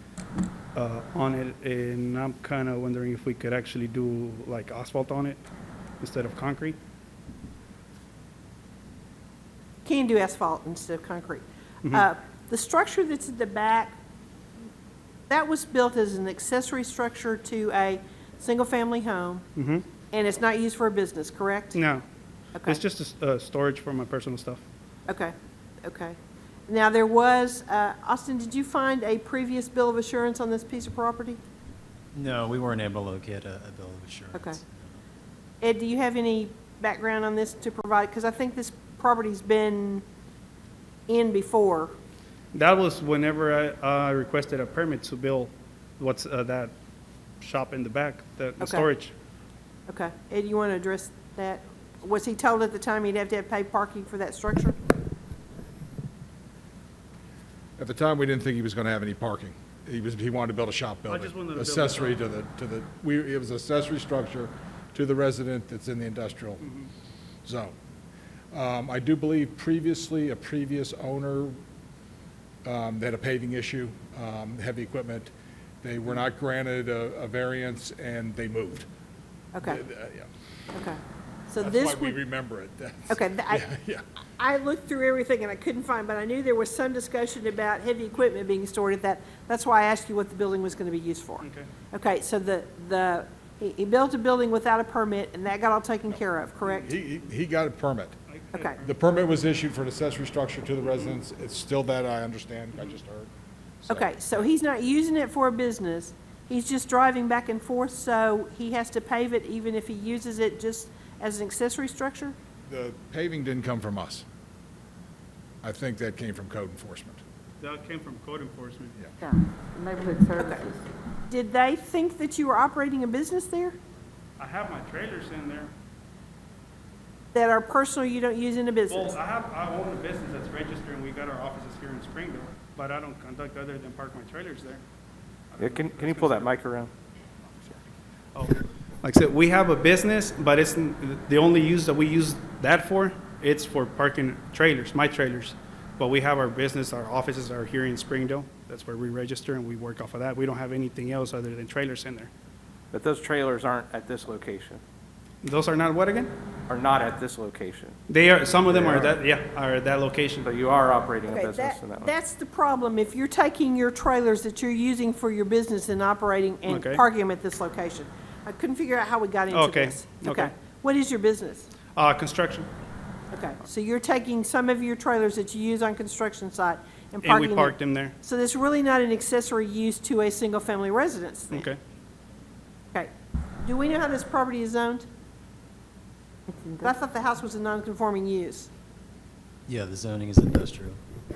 uh, on it, and I'm kind of wondering if we could actually do like asphalt on it instead of concrete? can do asphalt instead of concrete. Mm-hmm. Uh, The structure that's at the back, that was built as an accessory structure to a single-family home, Mm-hmm. and it's not used for a business, correct? No, Okay. it's just a s- uh, storage for my personal stuff. Okay, okay. Now, there was, uh, Austin, did you find a previous bill of assurance on this piece of property? No, we weren't able to locate a, a bill of assurance. Okay. Ed, do you have any background on this to provide? Because I think this property's been in before. That was whenever I uh, requested a permit to build what's uh, that shop in the back, the the Okay. storage. Okay, Ed, you want to address that? Was he told at the time he'd have to have paid parking for that structure? At the time, we didn't think he was going to have any parking. He was, he wanted to build a shop building. just wanted to build a shop. Accessory to the, to the, we, it was accessory structure to the resident that's in the industrial Mm-hmm. zone. Um, I do believe previously, a previous owner, um, they had a paving issue, um, heavy equipment. They were not granted a, a variance and they moved. Okay, Uh, yeah. okay. So That's this why we would, remember it. That's- okay, th- I, Yeah. I looked through everything and I couldn't find, but I knew there was some discussion about heavy equipment being stored at that. That's why I asked you what the building was going to be used for. Okay. Okay, so the, the, he, he built a building without a permit and that got all taken care of, correct? He, he- he got a permit. Okay, The permit was issued for an accessory structure to the residence. It's still that, I understand, I just heard. So- okay, so he's not using it for a business. He's just driving back and forth, so he has to pave it even if he uses it just as an accessory structure? The paving didn't come from us. I think that came from code enforcement. That came from code enforcement. Yeah. Yeah, neighborhood services. Did they think that you were operating a business there? I have my trailers in there. That are personal, you don't use in a business? Well, I have, I own a business that's registered, and we got our offices here in Springville, but I don't conduct other than park my trailers there. Yeah, can, can you pull that mic around? Oh, Like I said, we have a business, but it's, n- the only use that we use that for, it's for parking trailers, my trailers. But we have our business, our offices are here in Springdale, that's where we register, and we work off of that. We don't have anything else other than trailers in there. But those trailers aren't at this location, Those are not what again? are not at this location. They are, some of them are that, yeah, are at that location. So you are operating a Okay, business in that that, one. that's the problem. If you're taking your trailers that you're using for your business and operating and Okay. parking them at this location. I couldn't figure out how we got into Okay, this. okay. What is your business? Uh, construction, Okay, so you're taking some of your trailers that you use on construction site and and parking we them? parked them there, So that's really not an accessory use to a single-family residence then? okay? Okay. Do we know how this property is zoned? I thought the house was a non-conforming use. Yeah, the zoning is industrial.